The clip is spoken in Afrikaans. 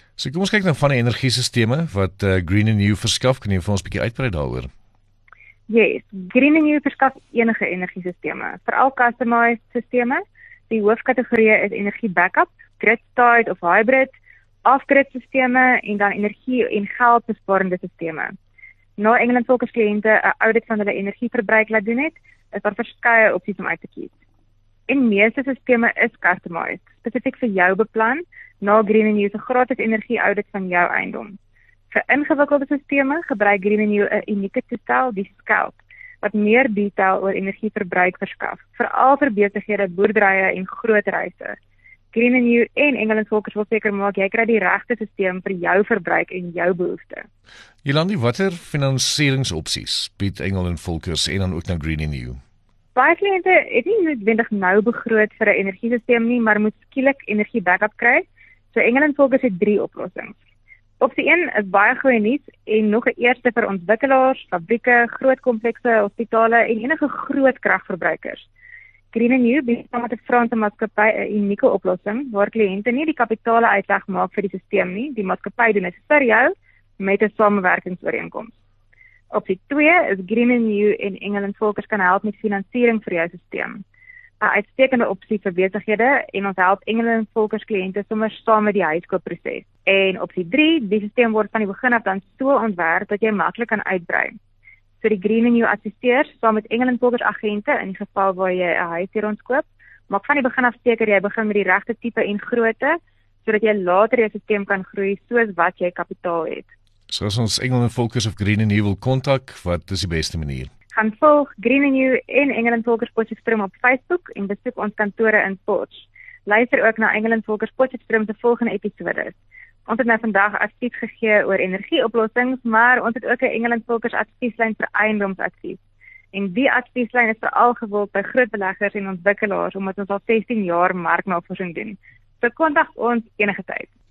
So kom ons kyk nou van die energiesisteme wat uh, Green and New verskaf, kan jy vir ons 'n bietjie uitbrei daaroor? Yes, Green and New verskaf enige energiesisteme, veral customized sisteme. Die hoofkategorieë is energie backup, grid-tied of hybrid, off-grid sisteme en dan energie en geldbesparende sisteme. Nou Engeland fokus kliënte 'n audit van hulle energieverbruik laat doen het, is daar verskeie opsies om uit te kies. En meeste sisteme is customized, spesifiek vir jou beplan, na Green and New se gratis energie audit van jou eiendom. Vir ingewikkelde sisteme gebruik Greenew 'n unieke toestel, die Scout, wat meer detail oor energieverbruik verskaf, veral vir besighede, boerderye en groot reise. Greenew en England Volkers wil seker maak jy kry die regte stelsel vir jou verbruik en jou behoeftes. Jolandi, watter finansieringsopsies bied England Volkers en dan ook na Greenew? Baie kliënte het nie noodwendig nou begroot vir 'n energiesisteem nie, maar moet skielik energie backup kry. So England Volkers het drie oplossings. Opsie 1 is baie goeie nuus en nog 'n eerste vir ontwikkelaars, fabrieke, groot komplekse, hospitale en enige groot kragverbruikers. Green and New bied saam met 'n Franse maatskappy 'n unieke oplossing waar kliënte nie die kapitale uitleg maak vir die stelsel nie, die maatskappy doen dit vir jou met 'n samewerkingsooreenkoms. Opsie 2 is Green and New en England Volkers kan help met finansiering vir jou stelsel. 'n uitstekende opsie vir besighede en ons help Engeland Volkers kliënte sommer saam met die huiskoopproses. En opsie 3, die stelsel word van die begin af dan so ontwerp dat jy maklik kan uitbrei. So die Green and You assisteer saam met Engeland Volkers agente in geval waar jy 'n huis hier ontkoop, maak van die begin af seker jy begin met die regte tipe en grootte sodat jy later jou stelsel kan groei soos wat jy kapitaal het. So as ons Engeland Volkers of Green You wil kontak, wat is die beste manier? Gaan volg Green and You en England Volkers Potchefstroom op Facebook en besoek ons kantore in Potch. Luister ook na England Volkers Potchefstroom se volgende episode. Ons het nou vandag advies gegee oor energieoplossings, maar ons het ook 'n England Volkers advieslyn vir eiendomsadvies. En die advieslyn is veral gewild by groot beleggers en ontwikkelaars omdat ons al 16 jaar marknavorsing doen. So kontak ons enige tyd.